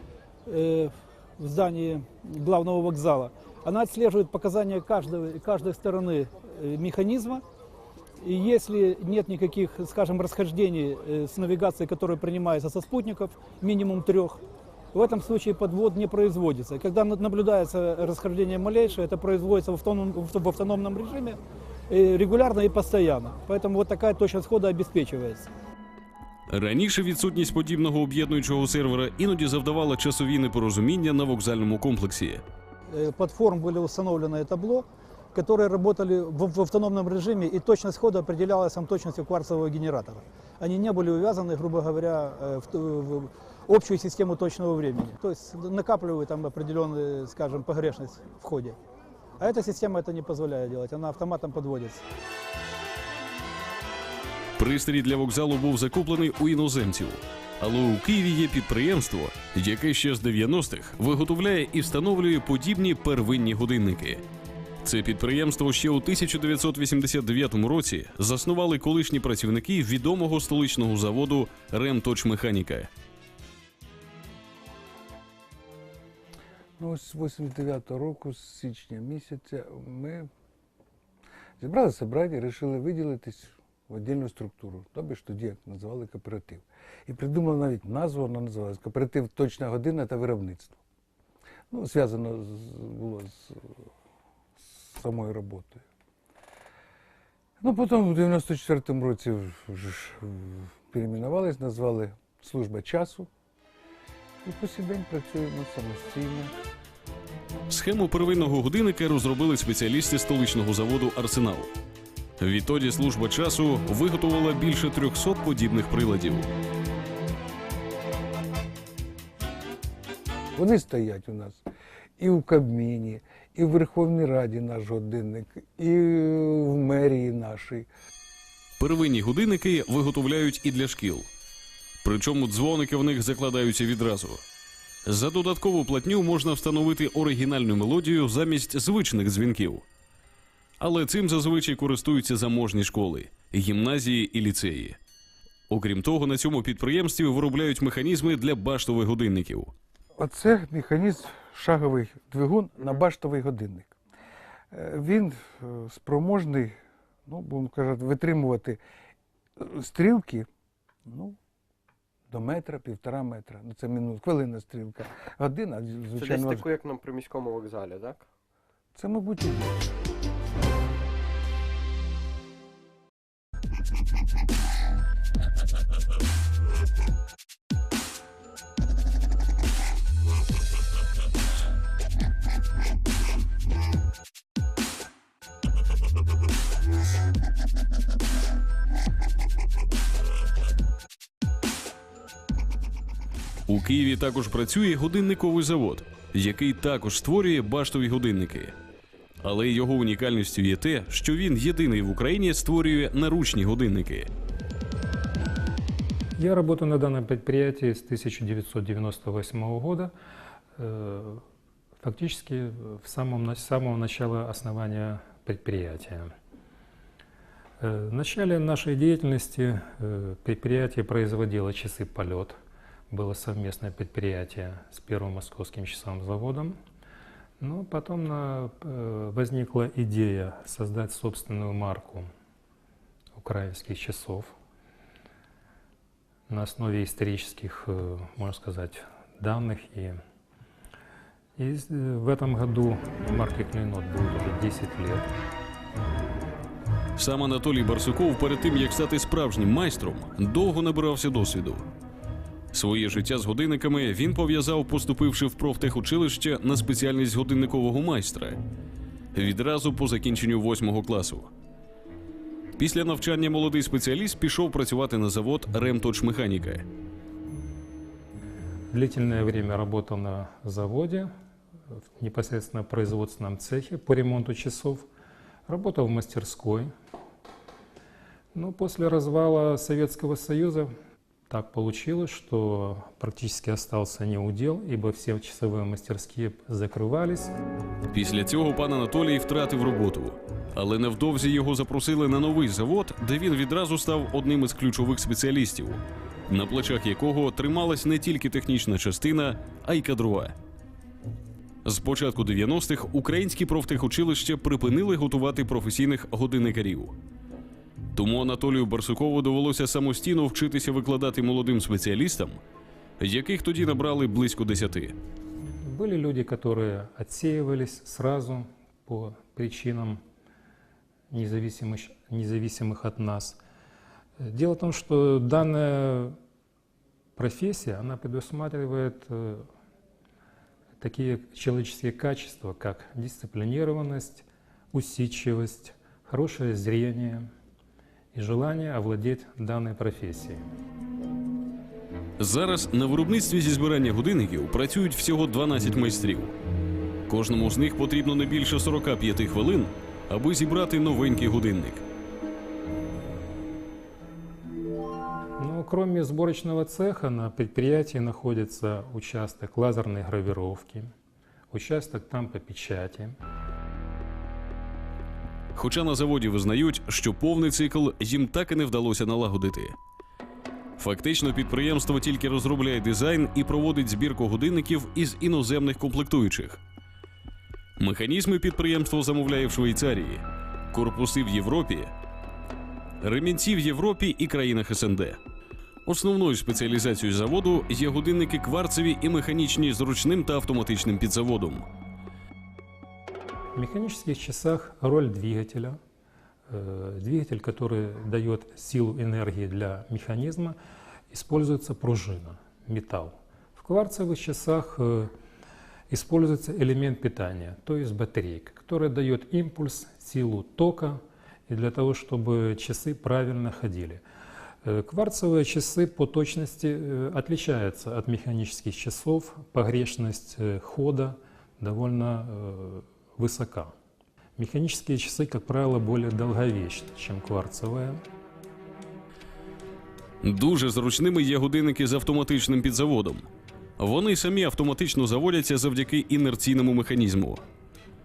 э, в здании головного вокзалу, вона отслеживает показання кожної сторони э, механізму. И если нет никаких, скажем, расхождений э, с навигацией, которая принимается со спутников, минимум трех, в этом случае подвод не производится. Когда наблюдается расхождение малейшее, это производится в автономном, в автономном режиме э, регулярно и постоянно. Поэтому вот такая точность хода обеспечивается. Раніше відсутність подібного об'єднуючого сервера іноді завдавала часові непорозуміння на вокзальному комплексі. Е, платформ були встановлені табло которые работали в, в автономном режиме, и точность хода определялась там точностью кварцевого генератора. Они не были увязаны, грубо говоря, э, в, в общую систему точного времени. То есть накапливают там определенную, скажем, погрешность в ходе. А эта система это не позволяет делать, она автоматом подводится. Пристрій для вокзалу був закуплений у іноземців. Але у Києві є підприємство, яке ще з 90-х виготовляє і встановлює подібні первинні годинники. Це підприємство ще у 1989 році заснували колишні працівники відомого столичного заводу Ремточмеханіка. Ну, з 89-го року, з січня місяця, ми зібрали зібрання і вирішили виділитись в віддільну структуру. Тобто ж тоді називали кооператив. І придумали навіть назву, вона називалась Кооператив Точна година та виробництво. Ну, зв'язано було з самою роботою. Ну, потім в 94-му році перейменувались, назвали Служба часу. І по сей день працюємо самостійно. Схему первинного годинника розробили спеціалісти столичного заводу Арсенал. Відтоді служба часу виготовила більше 300 подібних приладів. Вони стоять у нас і в Кабміні, і в Верховній Раді наш годинник, і в мерії нашій. Первинні годинники виготовляють і для шкіл. Причому дзвоники в них закладаються відразу. За додаткову платню можна встановити оригінальну мелодію замість звичних дзвінків. Але цим зазвичай користуються заможні школи, гімназії і ліцеї. Окрім того, на цьому підприємстві виробляють механізми для баштових годинників. Оце механізм шаговий двигун на баштовий годинник. Е, Він е, спроможний, ну, будемо казати, витримувати е, стрілки ну, до метра, півтора метра. Ну, це минут, хвилина стрілка. Година, Це десь таку, як на приміському вокзалі, так? це, мабуть, і У Києві також працює годинниковий завод, який також створює баштові годинники. Але його унікальністю є те, що він єдиний в Україні створює наручні годинники. Я работаю на данном предприятии с 1998 года, э, фактически в самого начала основания предприятия. Э, В начале нашей деятельности э, предприятие производило часы полет. Было совместное предприятие с Первым Московским часовым заводом. Но потом на- э, возникла идея создать собственную марку украинских часов на основе исторических, можно сказать, данных. И, и в этом году марке Клейнот будет уже 10 лет. Сам Анатолій Барсуков перед тим як стати справжнім майстром, довго набирався досвіду. Своє життя з годинниками він пов'язав, поступивши в профтехучилище на спеціальність годинникового майстра відразу по закінченню восьмого класу. Після навчання молодий спеціаліст пішов працювати на завод Ремточмеханіка. Длительное время работал на заводе, в непосредственно производственном цехе по ремонту часов. Работал в мастерской. Но после развала Советского Союза так получилось, что практически остался неудел, ибо все часовые мастерские закрывались. Після цього пан Анатолій втратив роботу, але невдовзі його запросили на новий завод, де він відразу став одним із ключових спеціалістів, на плечах якого трималась не тільки технічна частина, а й кадрова. З початку 90-х українські профтехучилища припинили готувати професійних годинникарів. Тому Анатолію Барсукову довелося самостійно вчитися викладати молодим спеціалістам, яких тоді набрали близько десяти. Були люди, які відсіювалися сразу по причинам независимых, независимых нас. Дело в тому, що дана професія, она предусматривает такие человеческие качества, как дисциплинированность, усидчивость, хорошее зрение – и желание овладеть данной профессией. Зараз на виробництві зі збирання годинників працюють всього 12 майстрів. Кожному з них потрібно не більше 45 хвилин, аби зібрати новенький годинник. Ну, кроме сборочного цеха на предприятии находится участок лазерной гравировки, участок тампопечати. Хоча на заводі визнають, що повний цикл їм так і не вдалося налагодити. Фактично, підприємство тільки розробляє дизайн і проводить збірку годинників із іноземних комплектуючих. Механізми підприємство замовляє в Швейцарії, корпуси в Європі, ремінці в Європі і країнах СНД. Основною спеціалізацією заводу є годинники кварцеві і механічні з ручним та автоматичним підзаводом. В механических часах роль двигателя, э, двигатель, который дает силу энергии для механизма, используется пружина, металл. В кварцевых часах э, используется элемент питания, то есть батарейка, которая дает импульс, силу тока, и для того, чтобы часы правильно ходили. Э, Кварцевые часы по точности отличаются от механических часов, погрешность хода довольно высока. Механические часы, как правило, более долговечны, чем кварцевые. Дуже зручними є годинники з автоматичним підзаводом. Вони самі автоматично заводяться завдяки інерційному механізму.